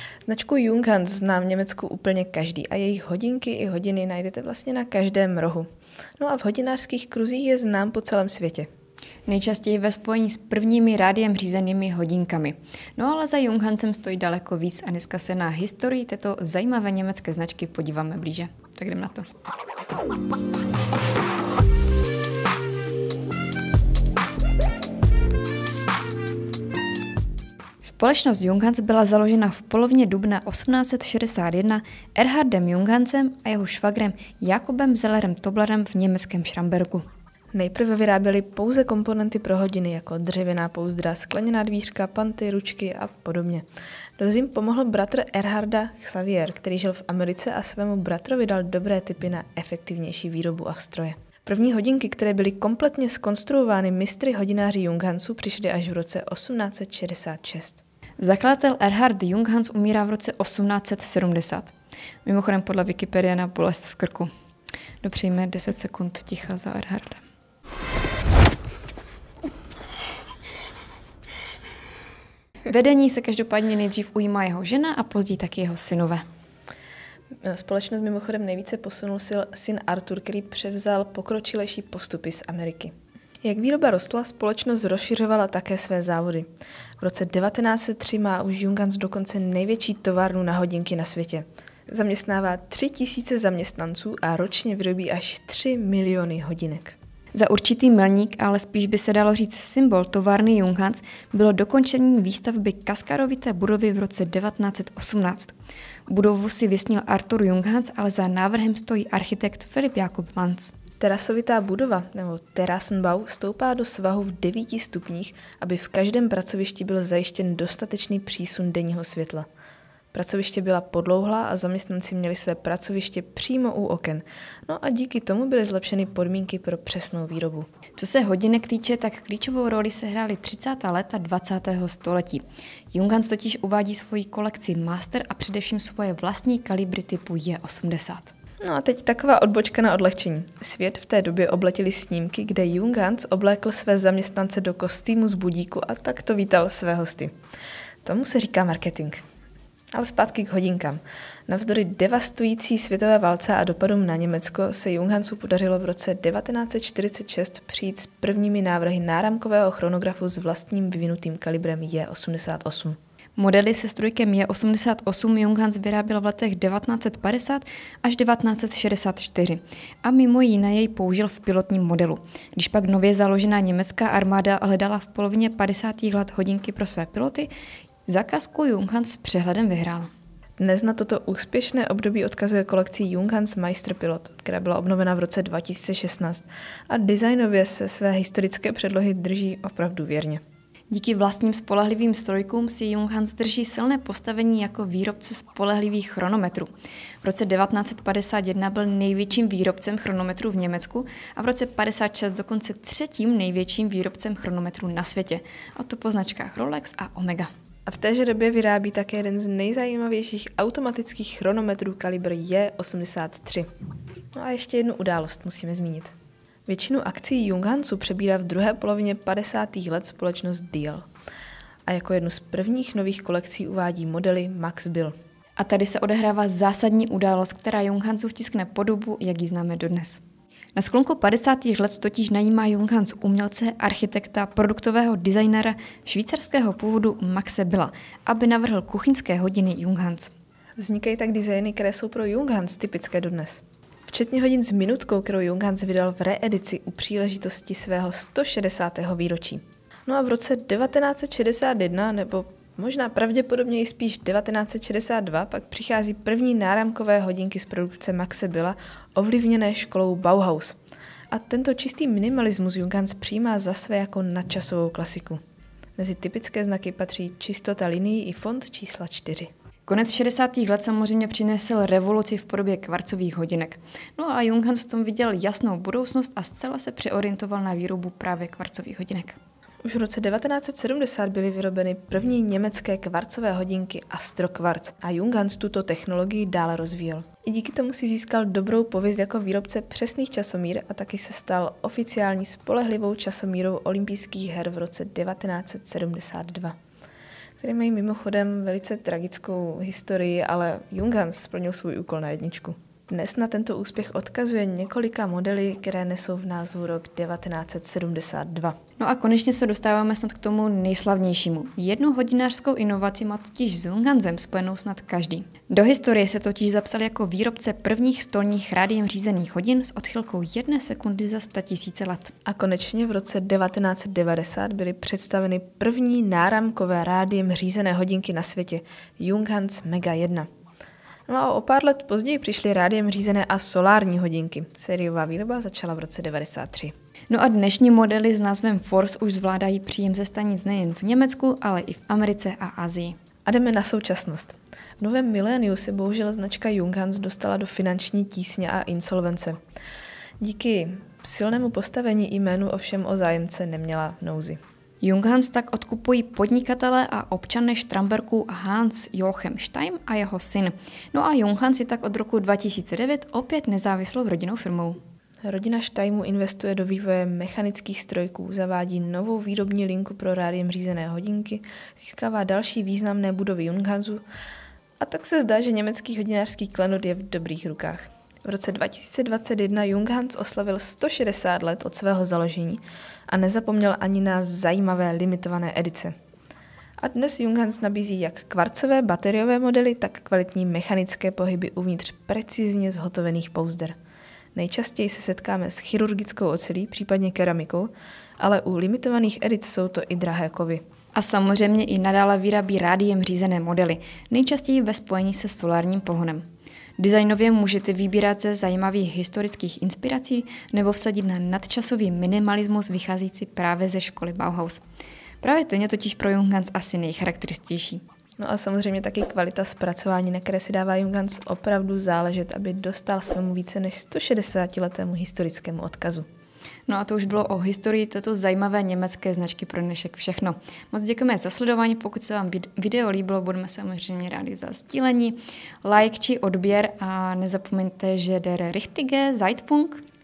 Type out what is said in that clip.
Značku Junghans znám v Německu úplně každý a jejich hodinky i hodiny najdete vlastně na každém rohu. No a v hodinářských kruzích je znám po celém světě. Nejčastěji ve spojení s prvními rádiem řízenými hodinkami. No ale za Junghansem stojí daleko víc a dneska se na historii této zajímavé německé značky podíváme blíže. Tak jdem na to. Společnost Junghans byla založena v polovině dubna 1861 Erhardem Junghansem a jeho švagrem Jakobem Zellerem Toblerem v německém Schrambergu. Nejprve vyráběli pouze komponenty pro hodiny, jako dřevěná pouzdra, skleněná dvířka, panty, ručky a podobně. Do zim pomohl bratr Erharda Xavier, který žil v Americe a svému bratrovi dal dobré typy na efektivnější výrobu a stroje. První hodinky, které byly kompletně skonstruovány mistry hodináři Junghansů, přišly až v roce 1866. Zakladatel Erhard Junghans umírá v roce 1870. Mimochodem podle Wikipedie na bolest v krku. Dopřejme 10 sekund ticha za Erhardem. Vedení se každopádně nejdřív ujímá jeho žena a později taky jeho synové. Společnost mimochodem nejvíce posunul syn Arthur, který převzal pokročilejší postupy z Ameriky. Jak výroba rostla, společnost rozšiřovala také své závody. V roce 1903 má už Jungans dokonce největší továrnu na hodinky na světě. Zaměstnává 3 tisíce zaměstnanců a ročně vyrobí až 3 miliony hodinek. Za určitý milník, ale spíš by se dalo říct symbol továrny Junghans, bylo dokončení výstavby kaskarovité budovy v roce 1918. Budovu si vysnil Arthur Junghans, ale za návrhem stojí architekt Filip Jakob Mans. Terasovitá budova, nebo Terassenbau, stoupá do svahu v 9 stupních, aby v každém pracovišti byl zajištěn dostatečný přísun denního světla. Pracoviště byla podlouhlá a zaměstnanci měli své pracoviště přímo u oken. No a díky tomu byly zlepšeny podmínky pro přesnou výrobu. Co se hodinek týče, tak klíčovou roli se hrály 30. léta 20. století. Jungans totiž uvádí svoji kolekci Master a především svoje vlastní kalibry typu J80. No a teď taková odbočka na odlehčení. Svět v té době obletili snímky, kde Jungans oblékl své zaměstnance do kostýmu z budíku a tak to vítal své hosty. Tomu se říká marketing. Ale zpátky k hodinkám. Navzdory devastující světové válce a dopadům na Německo se Junghansu podařilo v roce 1946 přijít s prvními návrhy náramkového chronografu s vlastním vyvinutým kalibrem J88. Modely se strojkem J88 Junghans vyráběl v letech 1950 až 1964 a mimo jiné jej použil v pilotním modelu. Když pak nově založená německá armáda hledala v polovině 50. let hodinky pro své piloty, zakázku Junghans přehledem vyhrál. Dnes na toto úspěšné období odkazuje kolekcí Junghans Pilot, která byla obnovena v roce 2016 a designově se své historické předlohy drží opravdu věrně. Díky vlastním spolehlivým strojkům si Junghans drží silné postavení jako výrobce spolehlivých chronometrů. V roce 1951 byl největším výrobcem chronometrů v Německu a v roce 56 dokonce třetím největším výrobcem chronometrů na světě, a to po značkách Rolex a Omega. A v téže době vyrábí také jeden z nejzajímavějších automatických chronometrů kalibr J83. No a ještě jednu událost musíme zmínit. Většinu akcí Junghansu přebírá v druhé polovině 50. let společnost Deal. A jako jednu z prvních nových kolekcí uvádí modely Max Bill. A tady se odehrává zásadní událost, která Junghansu vtiskne podobu, jak ji známe dodnes. Na sklonku 50. let totiž najímá Junghans umělce, architekta, produktového designéra švýcarského původu Maxe Billa, aby navrhl kuchyňské hodiny Junghans. Vznikají tak designy, které jsou pro Junghans typické dodnes. Včetně hodin s minutkou, kterou Junghans vydal v reedici u příležitosti svého 160. výročí. No a v roce 1961, nebo možná pravděpodobně i spíš 1962, pak přichází první náramkové hodinky z produkce Maxe Billa, ovlivněné školou Bauhaus. A tento čistý minimalismus Junghans přijímá za své jako nadčasovou klasiku. Mezi typické znaky patří čistota linií i font čísla 4. Konec 60. let samozřejmě přinesl revoluci v podobě kvarcových hodinek. No a Junghans v tom viděl jasnou budoucnost a zcela se přeorientoval na výrobu právě kvarcových hodinek. Už v roce 1970 byly vyrobeny první německé kvarcové hodinky Astro Quartz a Junghans tuto technologii dále rozvíjel. I díky tomu si získal dobrou pověst jako výrobce přesných časomír a taky se stal oficiální spolehlivou časomírou olympijských her v roce 1972. které mají mimochodem velice tragickou historii, ale Junghans splnil svůj úkol na jedničku. Dnes na tento úspěch odkazuje několika modely, které nesou v názvu rok 1972. No a konečně se dostáváme snad k tomu nejslavnějšímu. Jednu hodinářskou inovaci má totiž s spojenou snad každý. Do historie se totiž zapsal jako výrobce prvních stolních rádiem řízených hodin s odchylkou jedné sekundy za 100 tisíce let. A konečně v roce 1990 byly představeny první náramkové rádiem řízené hodinky na světě, Junghans Mega 1. No a o pár let později přišly rádiem řízené a solární hodinky. Sériová výroba začala v roce 93. No a dnešní modely s názvem Force už zvládají příjem ze stanic nejen v Německu, ale i v Americe a Asii. A jdeme na současnost. V novém miléniu se bohužel značka Junghans dostala do finanční tísně a insolvence. Díky silnému postavení jménu ovšem o zájemce neměla nouzi. Junghans tak odkupují podnikatele a občané Štramberku Hans Jochem Stein a jeho syn. No a Junghans je tak od roku 2009 opět nezávislou rodinnou firmou. Rodina Štajmu investuje do vývoje mechanických strojků, zavádí novou výrobní linku pro rádiem řízené hodinky, získává další významné budovy Junghansu a tak se zdá, že německý hodinářský klenot je v dobrých rukách. V roce 2021 Junghans oslavil 160 let od svého založení a nezapomněl ani na zajímavé limitované edice. A dnes Junghans nabízí jak kvarcové bateriové modely, tak kvalitní mechanické pohyby uvnitř precizně zhotovených pouzder. Nejčastěji se setkáme s chirurgickou ocelí, případně keramikou, ale u limitovaných edic jsou to i drahé kovy. A samozřejmě i nadále vyrábí rádiem řízené modely, nejčastěji ve spojení se solárním pohonem. Designově můžete vybírat ze zajímavých historických inspirací nebo vsadit na nadčasový minimalismus vycházící právě ze školy Bauhaus. Právě ten je totiž pro Junghans asi nejcharakterističtější. No a samozřejmě taky kvalita zpracování, na které si dává Junghans opravdu záležet, aby dostal svému více než 160 letému historickému odkazu. No a to už bylo o historii této zajímavé německé značky pro dnešek všechno. Moc děkujeme za sledování, pokud se vám video líbilo, budeme samozřejmě rádi za sdílení, like či odběr a nezapomeňte, že der richtige Zeitpunkt